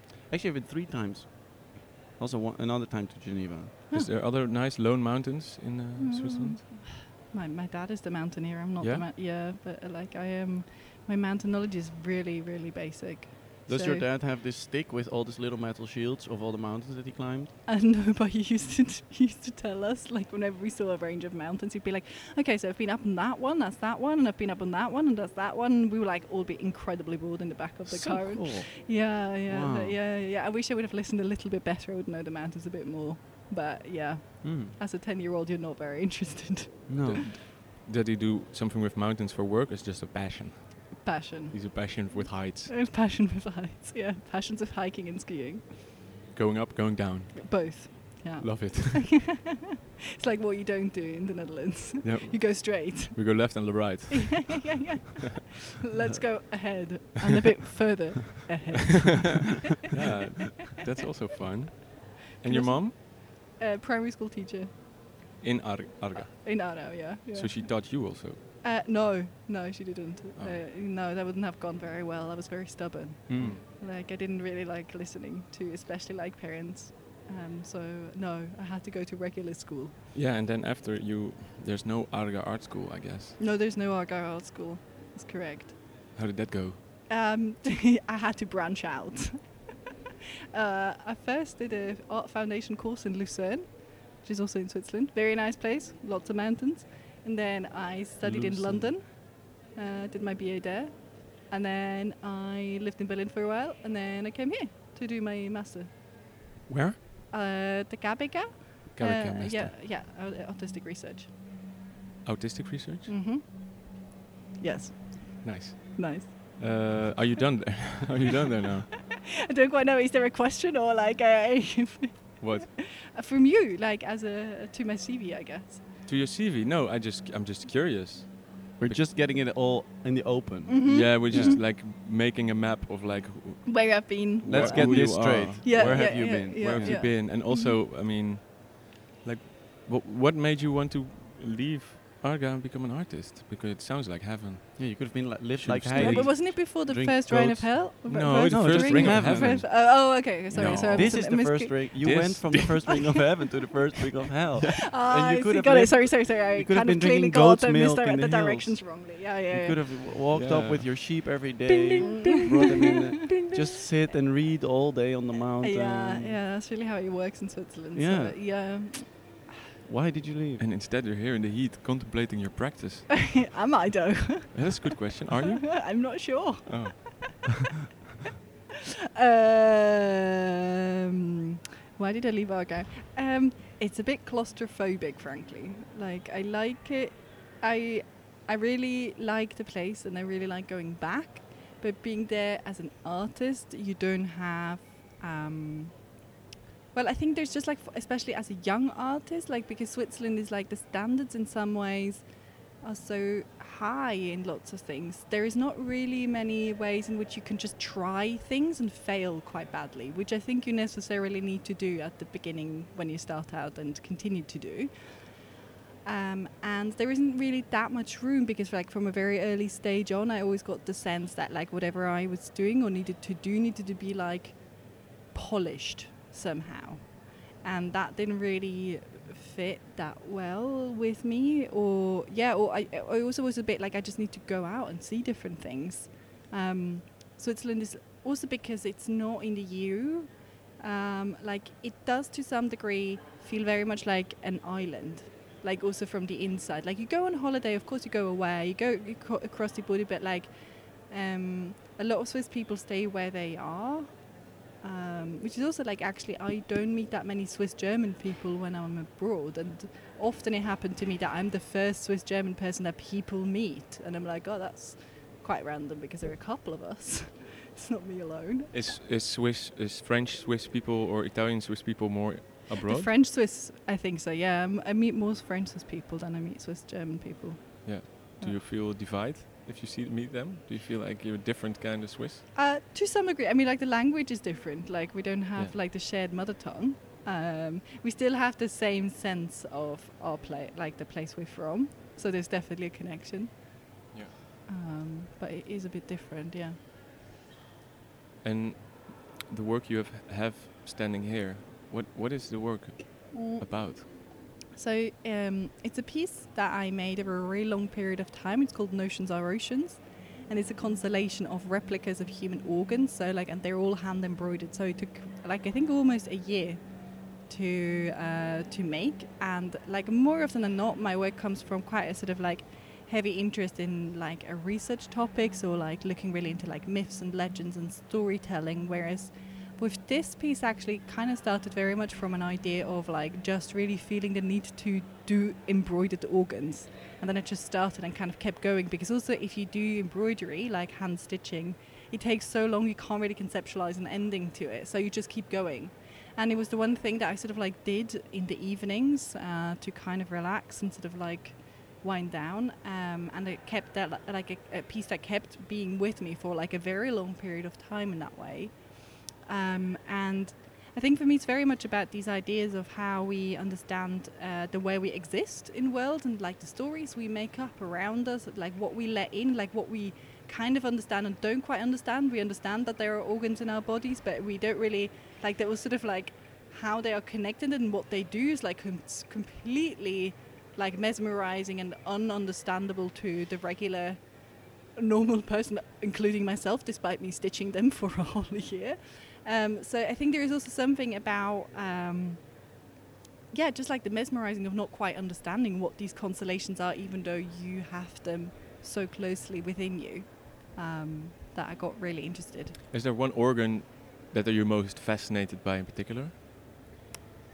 Actually, I've been three times. Also, one, another time to Geneva. Is there other nice lone mountains in uh, Switzerland? My, my dad is the mountaineer. I'm not. Yeah? The ma- yeah, but uh, like I am, my mountain knowledge is really really basic. Does your So- dad have this stick with all these little metal shields of all the mountains that he climbed? And nobody used to t- he used to tell us like whenever we saw a range of mountains, he'd be like, "Okay, so I've been up on that one, that's that one, and I've been up on that one, and that's that one." And we were like all be incredibly bored in the back of the so car. and- cool. Yeah, yeah, Wow. but yeah, yeah. I wish I would have listened a little bit better. I would know the mountains a bit more. But yeah, Mm. as a ten-year-old, you're not very interested. No. Th- Did he do something with mountains for work? It's just a passion. Passion. He's a passion with heights. Uh, Passion for heights. Yeah, passions of hiking and skiing. Going up, going down. Both. Yeah. Love it. It's like what you don't do in the Netherlands. yeah. You go straight. We go left and the right. yeah, yeah, yeah. Let's go ahead and a bit further ahead. yeah, that's also fun. And your mom? Uh, primary school teacher In Ar- Arga. in Arno, yeah. yeah. So she taught you also. uh, no, no, she didn't. Oh. Uh, no, that wouldn't have gone very Hmm. well. I was very stubborn. Mm. Like I didn't really like listening to, especially like parents. Um, so no, I had to go to regular school. Yeah, and then after you, there's no Arga art school, I guess. No, there's no Argyle Art School. That's correct. How did that go? Um, I had to branch out. uh, I first did a art foundation course in Lucerne, which is also in Switzerland. Very nice place, lots of mountains. And then I studied in Lucerne. London, uh, did my BA there, and then I lived in Berlin for a while, and then I came here to do my master. Where? Uh, the Gabega. Gabeka Uh, Mesta. yeah, yeah, au- autistic research. Autistic research. Mm-hmm. Yes, Nice. nice. Uh, are you done there? are you done there now? I don't quite know. Is there a question or like a What? from you, like as a to my CV, I guess. To your CV? No, I just I'm just curious. We're just getting it all in the open. Mm-hmm. Yeah, we're Yeah. just like making a map of like wh- Where I've been. Let's Wh- get who you this straight. are. Yeah, Where have yeah, you yeah, been? yeah. Mm-hmm. where have you been, and also I mean, like, what what made you want to leave Arga and become an artist? Because it sounds like heaven. Yeah, you could have been like, lived Should like have Heidi. stayed. Uh, but wasn't it before the Drink first rain goats. of hell? Fir- No, the first ring of fir- heaven. uh, oh, okay. Sorry, No. sorry. I this mis- is the mis- first ring. You This- went from the first ring of heaven to the first ring of hell. Ah, and you I could see, have got it. lived- Sorry, sorry, sorry. I you could have kind of been clearly drinking got goat's the, milk misdirect- in the the hills. directions wrongly. Yeah, You yeah. could yeah. have w- walked Yeah. up with your sheep every day, brought them in, the- just sit and read all day on the mountain. Yeah, yeah, that's really how it works in Switzerland. so, um, Yeah. yeah. Why did you leave? And instead, you're here in the heat, contemplating your practice. Am I though? That's a good question. Are you? I'm not sure. Oh, Um, why did I leave Argo? Um, it's a bit claustrophobic, frankly. Like I like it. I I really like the place, and I really like going back. But being there as an artist, you don't have. Um, well, I think there's just like, f- especially as a young artist, like because Switzerland is like the standards in some ways are so high in lots of things. There is not really many ways in which you can just try things and fail quite badly, which I think you necessarily need to do at the beginning when you start out and continue to do. Um, and there isn't really that much room because, like, from a very early stage on, I always got the sense that, like, whatever I was doing or needed to do needed to be like polished somehow and that didn't really fit that well with me or yeah or I, I also was a bit like i just need to go out and see different things um, switzerland is also because it's not in the eu um, like it does to some degree feel very much like an island like also from the inside like you go on holiday of course you go away you go you co- across the border but like um, a lot of swiss people stay where they are um, which is also like actually I don't meet that many Swiss German people when I'm abroad, and often it happened to me that I'm the first Swiss German person that people meet, and I'm like, oh, that's quite random because there are a couple of us. it's not me alone. is is Swiss is French Swiss people or Italian Swiss people more abroad? The French Swiss, I think so. Yeah, m- I meet more French Swiss people than I meet Swiss German people. Do you feel divide if you see meet them? Do you feel like you're a different kind of Swiss? Uh, to some degree, I mean, like the language is different. Like we don't have Yeah. like the shared mother tongue. Um, we still have the same sense of our place, like the place we're from. So there's definitely a connection. Yeah. Um, but it is a bit different, yeah. And the work you have have standing here, what what is the work about? So um, it's a piece that I made over a really long period of time. It's called Notions Are Oceans, and it's a constellation of replicas of human organs. So like, and they're all hand embroidered. So it took like I think almost a year to uh, to make, and like more often than not, my work comes from quite a sort of like heavy interest in like a research topics or like looking really into like myths and legends and storytelling, whereas with this piece actually kind of started very much from an idea of like just really feeling the need to do embroidered organs and then it just started and kind of kept going because also if you do embroidery like hand stitching it takes so long you can't really conceptualize an ending to it so you just keep going and it was the one thing that i sort of like did in the evenings uh, to kind of relax and sort of like wind down um, and it kept that li- like a, a piece that kept being with me for like a very long period of time in that way um, and I think for me, it's very much about these ideas of how we understand uh, the way we exist in world and like the stories we make up around us, like what we let in, like what we kind of understand and don't quite understand. We understand that there are organs in our bodies, but we don't really like. That was sort of like how they are connected and what they do is like com- completely like mesmerizing and ununderstandable to the regular normal person, including myself, despite me stitching them for a whole year. Um, so I think there is also something about, um, yeah, just like the mesmerizing of not quite understanding what these constellations are, even though you have them so closely within you, um, that I got really interested. Is there one organ that are you most fascinated by in particular?